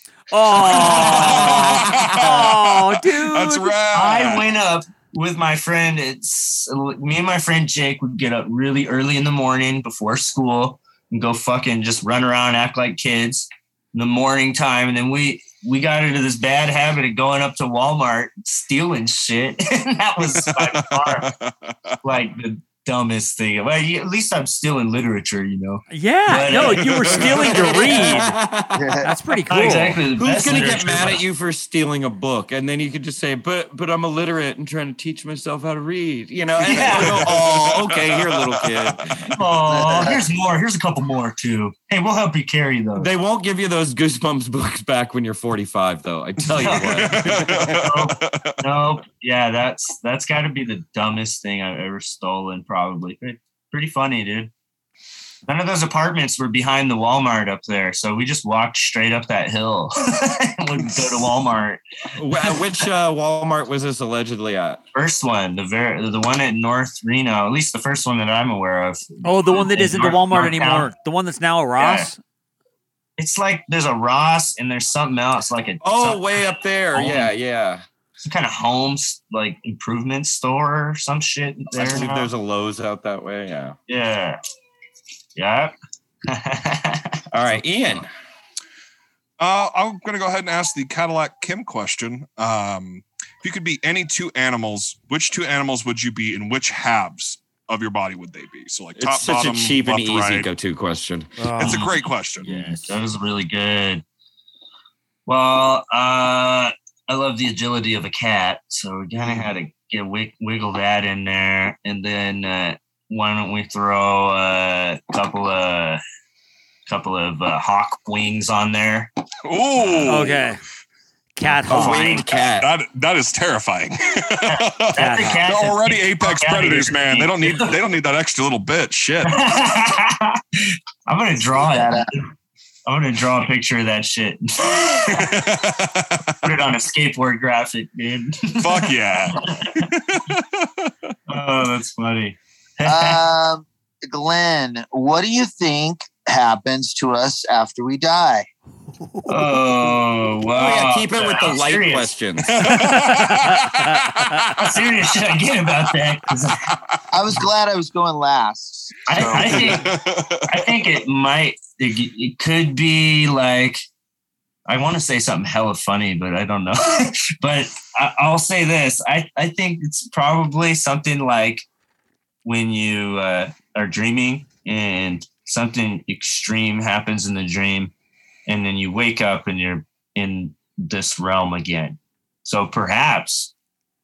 Oh, Oh, dude. That's right. I went up with my friend. It's me and my friend Jake would get up really early in the morning before school and go fucking just run around, act like kids in the morning time. And then we we got into this bad habit of going up to Walmart stealing shit. and that was by far like the dumbest thing. Well, at least I'm still in literature, you know. Yeah, But, no, you were stealing to read. That's pretty cool. Exactly Who's gonna get mad at you for stealing a book? And then you could just say, "But, but I'm illiterate and trying to teach myself how to read." You know? And Yeah. then go, oh, okay, here, little kid. Oh, here's more. Here's a couple more too. Hey, we'll help you carry those. They won't give you those Goosebumps books back when you're 45, though. I tell you what. nope. Yeah, that's that's got to be the dumbest thing I've ever stolen. Probably Pretty- pretty funny, dude. None of those apartments were behind the Walmart up there, so we just walked straight up that hill and would go to Walmart. Wh- Which uh, Walmart was this allegedly at? First one, the very the one at North Reno, at least the first one that I'm aware of. Oh, the one that In isn't the Walmart Northtown. anymore. The one that's now a Ross. It's like there's a Ross and there's something else, like a Oh, way up there. Home. Yeah, yeah. Some kind of homes like improvement store or some shit I there. believe now. there's a Lowe's out that way. Yeah. Yeah. Yeah. All right, Ian. Uh, I'm going to go ahead and ask the Cadillac Kim question. Um, if you could be any two animals, which two animals would you be, and which halves of your body would they be? So, like top, It's such bottom, a cheap and easy right. go-to question. It's a great question. Yes. that was really good. Well, uh, I love the agility of a cat, so we kind of had to get wig- wiggle that in there, and then uh, why don't we throw a couple of couple of uh, hawk wings on there? Ooh. Okay. Cat A hawk. winged cat. That that is terrifying. Cat That's a hawk. cat They're already apex predators, man. They don't need they don't need that extra little bit. Shit. I'm gonna draw That it. I'm gonna draw a picture of that shit. Put it on a skateboard graphic, dude. Fuck yeah. oh, that's funny. um, Glenn, what do you think happens to us after we die? oh, wow. Oh, yeah, keep it with the How light serious- questions. How serious should I get about that? I was glad I was going last. I, I think I think it might. It, it could be like. I want to say something hella funny, but I don't know. but I, I'll say this: I I think it's probably something like when you uh, are dreaming and something extreme happens in the dream, and then you wake up and you're in this realm again. So perhaps